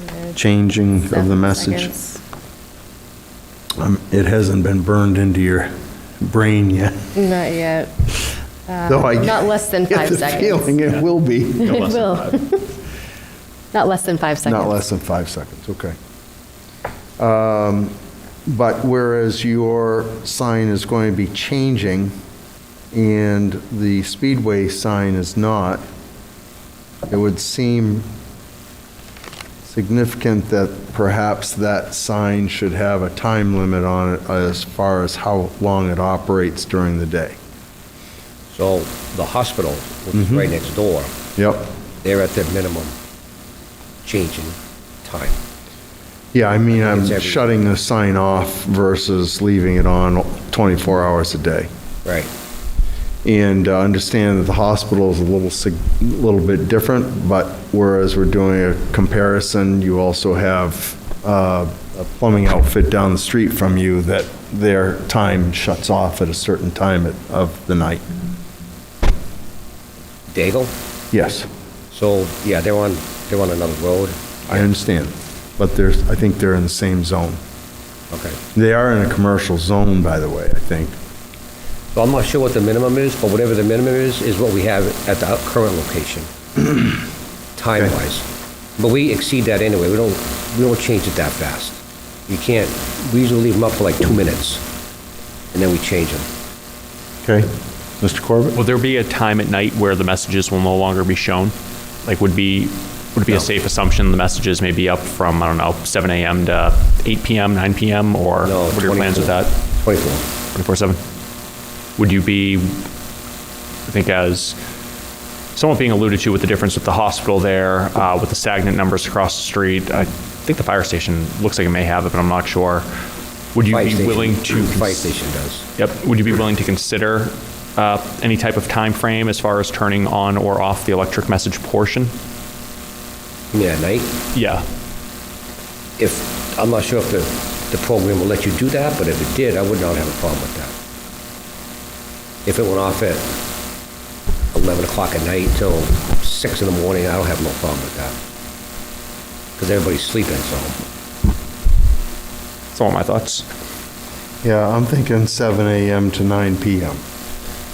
Changing of the Seven message? seconds. Um, It hasn't been burned into your brain yet. Not yet. though I Uh, Not less than get five the seconds. feeling it will be, It will. Not less than five seconds. not less than five seconds, okay. Um, But whereas your sign is going to be changing and the Speedway sign is not, it would seem significant that perhaps that sign should have a time limit on it as far as how long it operates during the day. So the hospital, which is right next door, Yep. they're at their minimum changing time. Yeah, I mean, I'm It's every- shutting the sign off versus leaving it on 24 hours a day. Right. And uh, understand that the hospital is a little, sig- little bit different, but whereas we're doing a comparison, you also have uh, a plumbing outfit down the street from you that their time shuts off at a certain time at- of the night. Daigle, Yes, so, yeah, they're on, they're on another road. I understand, but there's, I think they're in the same zone. Okay. They are in a commercial zone, by the way, I think. So I'm not sure what the minimum is, but whatever the minimum is, is what we have at the current location, time-wise. But we exceed that anyway, we don't, we don't change it that fast. You can't, we usually leave them up for like two minutes, and then we change them. Okay, Mr. Corbett? Will there be a time at night where the messages will no longer be shown? Like, would be, would it be a safe assumption the messages may be up from, I don't know, 7 AM to 8 PM, 9 PM, or No, what are your plans with that? 24. 24/7? Would you be, I think as somewhat being alluded to with the difference with the hospital there, uh, with the stagnant numbers across the street, I think the fire station looks like it may have it, but I'm not sure. Would you Fire be station- willing to? Fire cons- station does. Yep. Would you be willing to consider uh, any type of time frame as far as turning on or off the electric message portion? You mean at night? Yeah. If, I'm not sure if the, the program will let you do that, but if it did, I would not have a problem with that. If it went off at 11 o'clock at night till 6 in the morning, I don't have no problem with that. Because everybody's sleeping, so. That's all my thoughts. Yeah, I'm thinking 7 AM to 9 PM.